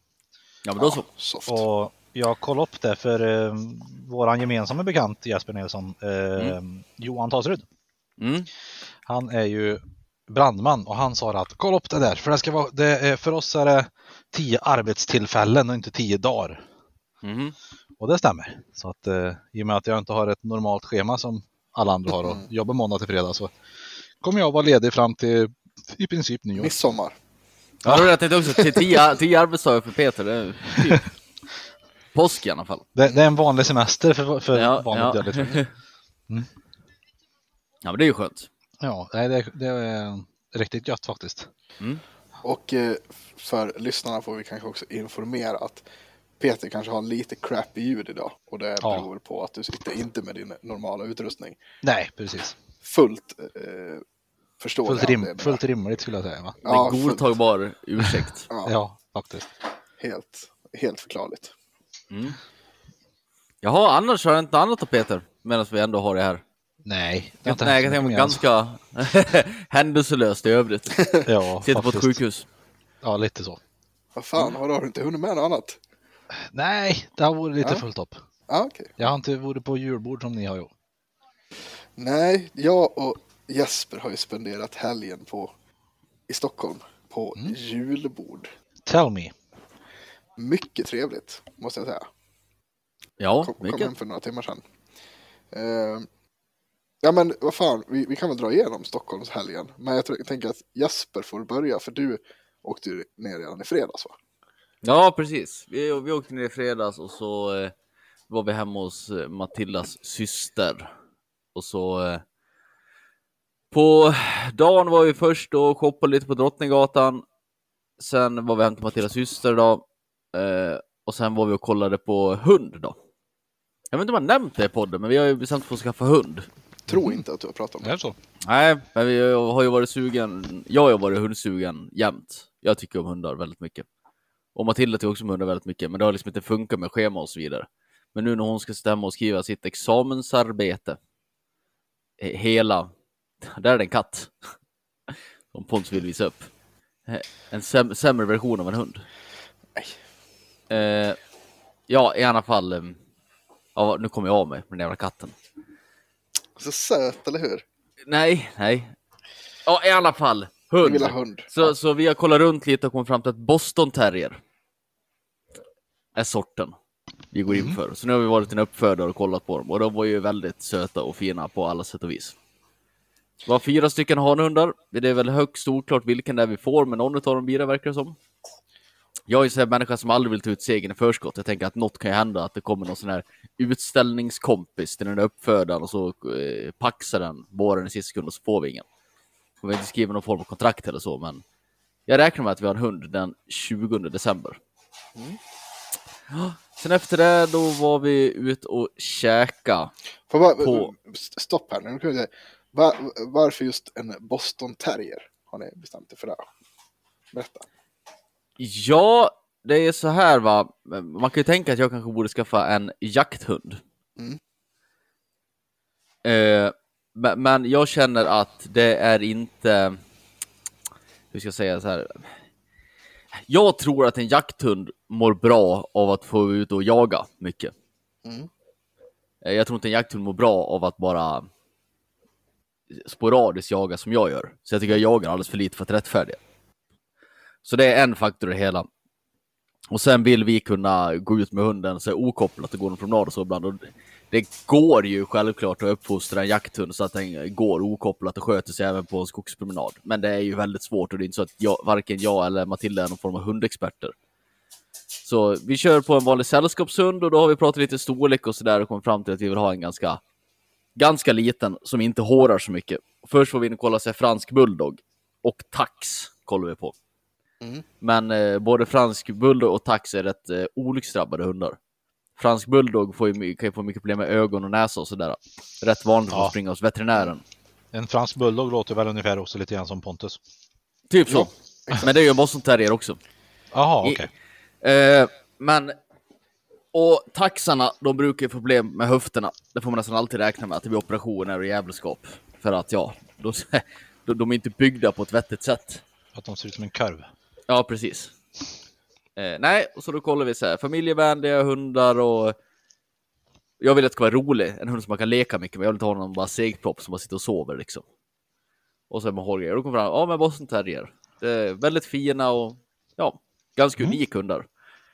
Ja, men då så. Soft. Och jag kollade upp det för eh, våran gemensamma bekant Jesper Nilsson, eh, Johan Tasrud. Mm. Han är ju brandman och han sa att kolla upp det där för, det ska vara, det är, för oss är det tio arbetstillfällen och inte tio dagar. Mhm. Och det stämmer. Så att eh, i och med att jag inte har ett normalt schema som alla andra har och jobbar måndag till fredag så kommer jag vara ledig fram till i princip nyår. Midsommar. Ja, det tänkte jag också. Till tio, tio arbetsdagar för Peter. Det är typ. Påsk i alla fall. Det, det är en vanlig semester för, för Ja, vanligt ja. dödligt folk. Ja, men det är ju skönt. Ja, nej, det, det är eh, riktigt gött faktiskt. Och eh, för lyssnarna får vi kanske också informera att Peter kanske har lite crappy ljud idag och det Ja. beror på att du sitter inte med din normala utrustning. Nej, precis. Fullt eh, förstår Fullt, jag rim, det menar. fullt rimligt skulle jag säga. Va? Det är Ja, en fullt. godtagbar ursäkt. Ja, Ja, faktiskt. Helt, helt förklarligt. Jaha, annars har jag inte annat att Peter, medan vi ändå har det här. Nej, det är Jag inte Nej, hänt jag så tänker mig mycket mer ganska händelselöst i övrigt. än- Ja, Sitter på ett faktiskt. sjukhus. Ja, lite så. Vad fan, vadå, har du inte hunnit med något annat? Nej, det har varit lite Ja. fullt upp. Ja, okej. Jag har inte varit på julbord som ni har gjort. Nej, jag och Jesper har ju spenderat helgen på, i Stockholm på Mm. julbord. Tell me. Mycket trevligt, måste jag säga. Ja, kom, kom mycket. hem för några timmar sedan. Eh, ja men vad fan, vi, vi kan väl dra igenom Stockholmshelgen. Men jag, tror, jag tänker att Jesper får börja för du åkte ju ner redan i fredags va? Ja, precis. Vi, vi åkte ner i fredags och så eh, var vi hemma hos eh, Matildas syster. Och så eh, på dagen var vi först och shoppade lite på Drottninggatan. Sen var vi hem till Matildas syster då. Eh, och sen var vi och kollade på hund då. Jag vet inte om jag har nämnt det i podden, men vi har ju bestämt oss för att skaffa hund. Tror Mhm. inte att du har pratat om Är det. det så? Nej, men vi har ju varit sugen. Jag har ju varit hundsugen jämt. Jag tycker om hundar väldigt mycket. Och Matilda tycker också om hundar väldigt mycket, men det har liksom inte funkat med schema och så vidare. Men nu när hon ska sitta hemma och skriva sitt examensarbete. eh, Hela. Där är det en katt. Som Pontus vill visa upp. Eh, En säm sämre version av en hund. Nej. Eh, ja, i alla fall. eh, Ja, nu kommer jag av mig med den jävla katten. Så söt, eller hur? Nej, nej. Ja, i alla fall. Hund. Du vill ha hund. Så, så vi har kollat runt lite och kommit fram till att Boston Terrier är sorten vi går in för. Så nu har vi varit i en uppfödare och kollat på dem och de var ju väldigt söta och fina på alla sätt och vis. Det var fyra stycken hanhundar. Det är väl högst oklart vilken det är vi får, men någon av dem blir det verkar det som. Jag är ju sån här människa som aldrig vill ta ut segern i förskott. Jag tänker att något kan ju hända, att det kommer någon sån här utställningskompis till den där uppfödaren och så eh, paxar den våren i sista sekund och så får vi ingen. Och vi har inte skrivit någon form av kontrakt eller så, men jag räknar med att vi har en hund den 20 december. Ja, Sen efter det, då var vi ut och käka. Får bara, På- st- Stopp här nu. nu. kan jag säga, va- varför just en Boston Terrier? Har ni bestämt er för det? Berätta. Ja, det är så här va. Man kan ju tänka att jag kanske borde skaffa en jakthund. Mm. Eh, men, men jag känner att det är inte... Hur ska jag säga så här? Jag tror att en jakthund mår bra av att få ut och jaga mycket. Mm. Eh, Jag tror inte en jakthund mår bra av att bara sporadiskt jagar som jag gör. Så jag tycker jag jagar alldeles för lite för att rättfärdiga. Så det är en faktor i det hela. Och sen vill vi kunna gå ut med hunden så här okopplat och gå en promenad och så ibland. Och det går ju självklart att uppfostra en jakthund så att den går okopplat och sköter sig även på en skogspromenad. Men det är ju väldigt svårt och det är inte så att jag, varken jag eller Matilda är någon form av hundexperter. Så vi kör på en vanlig sällskapshund och då har vi pratat lite storlek och sådär och kommit fram till att vi vill ha en ganska, ganska liten som inte hårar så mycket. Först får vi in och kolla sig fransk bulldog och tax kollar vi på. Mm. Men eh, både fransk bulldog och tax är rätt eh, olycksdrabbade hundar. Fransk bulldog får ju, my- kan ju få mycket problem med ögon och näsa och sådär. Rätt vanligt att Ja. ja. springa hos veterinären. En fransk bulldog låter väl ungefär också lite grann som Pontus. Typ så. Ja, Men det är ju en boston terrier också. Jaha, okej. I- Eh, men... Och taxarna, de brukar ju få problem med höfterna. Det får man nästan alltid räkna med, att det blir operationer och jävelskap. För att ja, de, de, de är inte byggda på ett vettigt sätt. Att de ser ut som en korv. Ja, precis. Eh, nej, och så då kollar vi så här, familjevänliga hundar och... Jag vill att det ska vara rolig, en hund som man kan leka mycket med. Jag vill inte ha någon bara segpropp som bara sitter och sover liksom. Och sen med Holger, och då kommer fram, ja men Boston Terrier. Eh, väldigt fina och ja, ganska Mm. unik hundar.